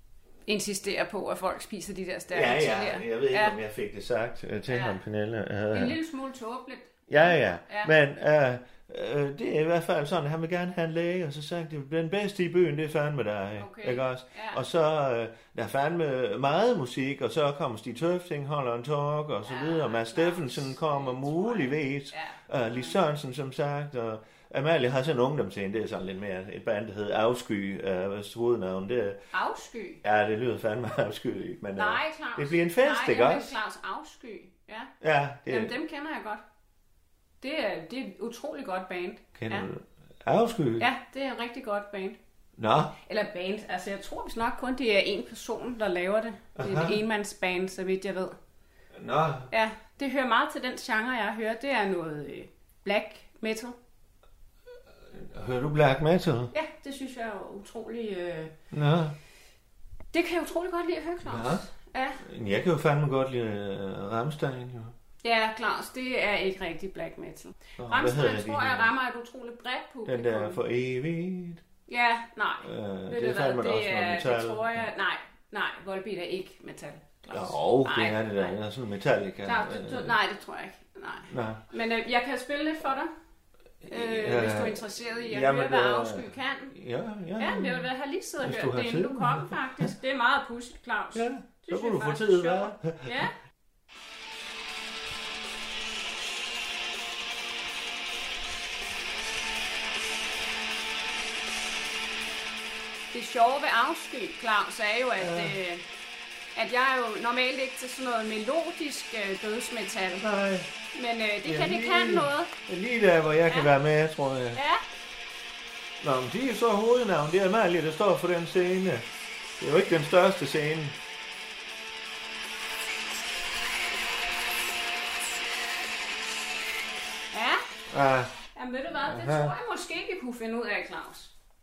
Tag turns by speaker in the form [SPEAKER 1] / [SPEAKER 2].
[SPEAKER 1] insisterer på, at folk spiser de der stærke
[SPEAKER 2] Ja,
[SPEAKER 1] chilier.
[SPEAKER 2] ja, jeg ved ikke, om jeg fik det sagt øh, til ja.
[SPEAKER 1] Ja.
[SPEAKER 2] ham, Pernille.
[SPEAKER 1] En
[SPEAKER 2] Øh,
[SPEAKER 1] lille smule tåbeligt.
[SPEAKER 2] Ja, ja,
[SPEAKER 1] Ja.
[SPEAKER 2] men øh, øh, det er i hvert fald sådan, at han vil gerne have en læge, og så sagde han, den bedste i byen, det er fandme dig,
[SPEAKER 1] Okay.
[SPEAKER 2] ikke også?
[SPEAKER 1] Ja.
[SPEAKER 2] Og så, øh, der er fandme meget musik, og så kommer Stig Tøfting, holder en talk, og så
[SPEAKER 1] Ja,
[SPEAKER 2] videre, og Mads
[SPEAKER 1] klart.
[SPEAKER 2] Steffensen kommer muligvis,
[SPEAKER 1] Ja.
[SPEAKER 2] og Lis Sørensen, som sagt, og Amalie har sådan en ungdomsscene, det er sådan lidt mere et band, der hedder Afsky, øh, hovednavn, det er
[SPEAKER 1] Afsky.
[SPEAKER 2] Ja, det lyder fandme afskyeligt, men
[SPEAKER 1] Nej,
[SPEAKER 2] øh,
[SPEAKER 1] Claus.
[SPEAKER 2] det bliver en fest,
[SPEAKER 1] Nej,
[SPEAKER 2] ikke
[SPEAKER 1] jamen,
[SPEAKER 2] også? Øh.
[SPEAKER 1] Claus, afsky. Ja.
[SPEAKER 2] Ja, det
[SPEAKER 1] Jamen, dem kender jeg godt. Det er, det er et utrolig godt band.
[SPEAKER 2] kender
[SPEAKER 1] ja.
[SPEAKER 2] du. Afsky?
[SPEAKER 1] Ja, det er et rigtig godt band.
[SPEAKER 2] Nå,
[SPEAKER 1] Eller band. Altså, jeg tror vist nok kun, det er en person, der laver det. Det er
[SPEAKER 2] Aha.
[SPEAKER 1] et enmandsband, så vidt jeg ved.
[SPEAKER 2] nå,
[SPEAKER 1] Ja, det hører meget til den genre, jeg hører. Det er noget øh, black metal.
[SPEAKER 2] hører du Black Metal?
[SPEAKER 1] Ja, det synes jeg er utrolig... Øh...
[SPEAKER 2] Nå,
[SPEAKER 1] Det kan jeg utrolig godt lide at høre, Claus.
[SPEAKER 2] Ja.
[SPEAKER 1] Ja.
[SPEAKER 2] jeg kan jo fandme godt lide øh, Rammstein, jo.
[SPEAKER 1] ja, Claus, det er ikke rigtig black metal.
[SPEAKER 2] Nå, hvad hedder
[SPEAKER 1] Rammstein
[SPEAKER 2] de
[SPEAKER 1] tror jeg
[SPEAKER 2] her?
[SPEAKER 1] rammer et utroligt bredt publikum.
[SPEAKER 2] Den der for evigt.
[SPEAKER 1] Ja,
[SPEAKER 2] Øh,
[SPEAKER 1] nej. Ved
[SPEAKER 2] det
[SPEAKER 1] du
[SPEAKER 2] er fandme
[SPEAKER 1] hvad,
[SPEAKER 2] da også noget
[SPEAKER 1] er-
[SPEAKER 2] metal.
[SPEAKER 1] Det tror jeg... Nej, nej, Volbeat er ikke metal. Claus.
[SPEAKER 2] Jo, det
[SPEAKER 1] Nej,
[SPEAKER 2] er det
[SPEAKER 1] nej.
[SPEAKER 2] der. Sådan Metallica.
[SPEAKER 1] Claus, det,
[SPEAKER 2] øh,
[SPEAKER 1] du, nej, det tror jeg ikke. Nej.
[SPEAKER 2] Nå.
[SPEAKER 1] Men øh, jeg kan spille lidt for dig, øh,
[SPEAKER 2] Ja.
[SPEAKER 1] hvis du er interesseret i at
[SPEAKER 2] Jamen,
[SPEAKER 1] høre, hvad
[SPEAKER 2] øh,
[SPEAKER 1] afsky kan.
[SPEAKER 2] Ja, ja.
[SPEAKER 1] Ja, men jeg vil have lige siddet og
[SPEAKER 2] Hvis du
[SPEAKER 1] hørt det,
[SPEAKER 2] har
[SPEAKER 1] inden
[SPEAKER 2] tid.
[SPEAKER 1] du kom, faktisk. Det er meget pudsigt, Claus.
[SPEAKER 2] Ja,
[SPEAKER 1] Det
[SPEAKER 2] så
[SPEAKER 1] synes
[SPEAKER 2] kunne du
[SPEAKER 1] jeg
[SPEAKER 2] få
[SPEAKER 1] faktisk
[SPEAKER 2] tid,
[SPEAKER 1] er sjovt.
[SPEAKER 2] hva'?
[SPEAKER 1] Ja. Det sjove ved afsky, Claus, er jo, at, ja. øh, at jeg er jo normalt ikke til sådan noget melodisk øh, dødsmetal.
[SPEAKER 2] Nej,
[SPEAKER 1] Men øh, det,
[SPEAKER 2] Ja,
[SPEAKER 1] kan, det
[SPEAKER 2] lige-
[SPEAKER 1] kan noget.
[SPEAKER 2] lige der, hvor jeg kan
[SPEAKER 1] Ja.
[SPEAKER 2] være med, tror jeg.
[SPEAKER 1] Ja.
[SPEAKER 2] Nå, men de er så hovednavn. Det er Amalie, der står for den scene. Det er jo ikke den største scene.
[SPEAKER 1] Ja.
[SPEAKER 2] Ah,
[SPEAKER 1] Jamen ved du hvad, det
[SPEAKER 2] Aha.
[SPEAKER 1] tror jeg måske, vi kunne finde ud af, Claus.